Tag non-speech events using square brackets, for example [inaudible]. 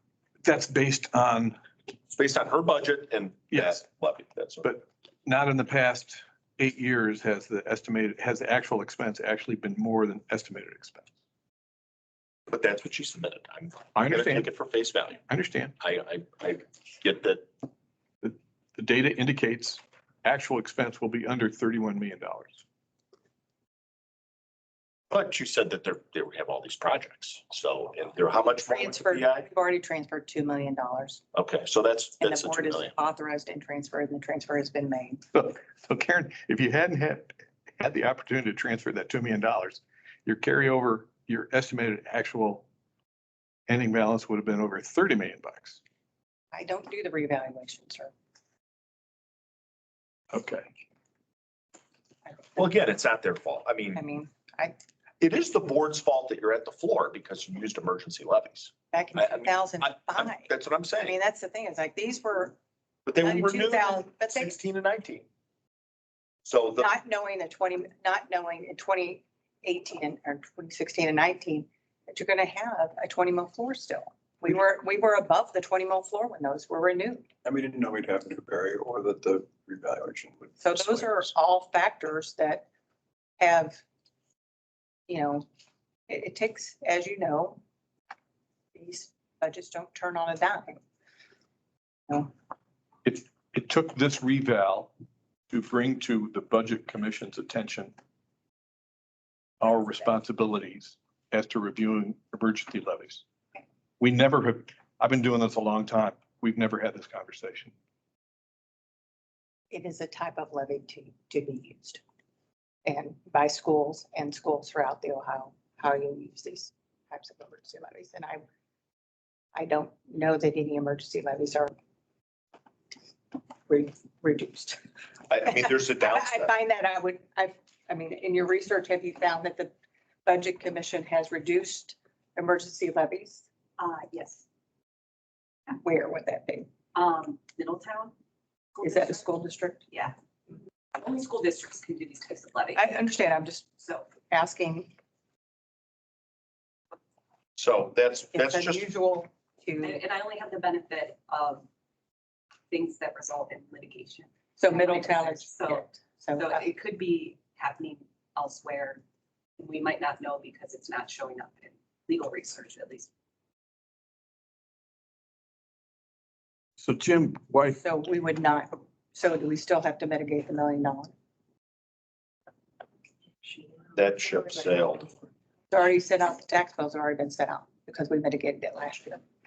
That's based on, It's based on her budget and Yes. that levy, that's. But- not in the past eight years has the estimated, has the actual expense actually been more than estimated expense. But that's what she submitted. I'm I gonna understand, take it for face value. I understand. I, I, I get that. The data indicates actual expense will be under $31 million. But you said that they're, they have all these projects. So, and they're, how much? more with the Transfer, we've PI? already transferred two million dollars Okay, so that's, and that's the a two board is million. authorized and transferred and the transfer has been made. So Karen, if you hadn't had, had the opportunity to transfer that $2 million, your carryover, your estimated actual ending balance would have been over 30 million bucks. I don't do the revaluation, sir. Okay. Well, again, it's not their fault. I I mean, mean, it is the board's fault that you're at the floor because you used emergency levies. back in I- I two mean, thousand I- I'm- five, That's what I'm I mean, saying. that's the thing, it's like, these were But they were ninety-two renewed in thousand, but they, sixteen and nineteen. So the, not knowing the twenty, not knowing in twenty eighteen and, or twenty sixteen and nineteen, that you're gonna have a twenty mil floor still. We were, we were above the twenty mil floor when those were renewed. And we didn't know we'd have to bury or that the revaluation would. So those are all factors that have, you know, it, it takes, as you know, these budgets don't turn on a dime. It took this reval to bring to the Budget Commission's attention our responsibilities as to reviewing emergency levies. We never have, I've been doing this a long time. We've never had this conversation. It is a type of levy to, to be used. And by schools and schools throughout the Ohio, how you use these types of emergency levies. And I, I don't know that any emergency levies are re- reduced. I, I mean, there's a [laughs] I I downside. find that I would, I, I mean, in your research, have you found that the Budget Commission has reduced emergency levies? Uh, yes, Where would that be? um, Middletown. school Is that a district, school district? Yeah. Only school districts can do these types of levy, I understand, I'm just so. asking, So that's, that's it's just, unusual And, to, and I only have the benefit of things that result in litigation. so Middletown is. So- yeah, So, So uh, it could be happening elsewhere. and We might not know because it's not showing up in legal research, at least. So Jim, why, so we would not, so do we still have to mitigate the million dollars? that ship sailed. It's already set out, the tax bills have already been set out because we mitigated it last year.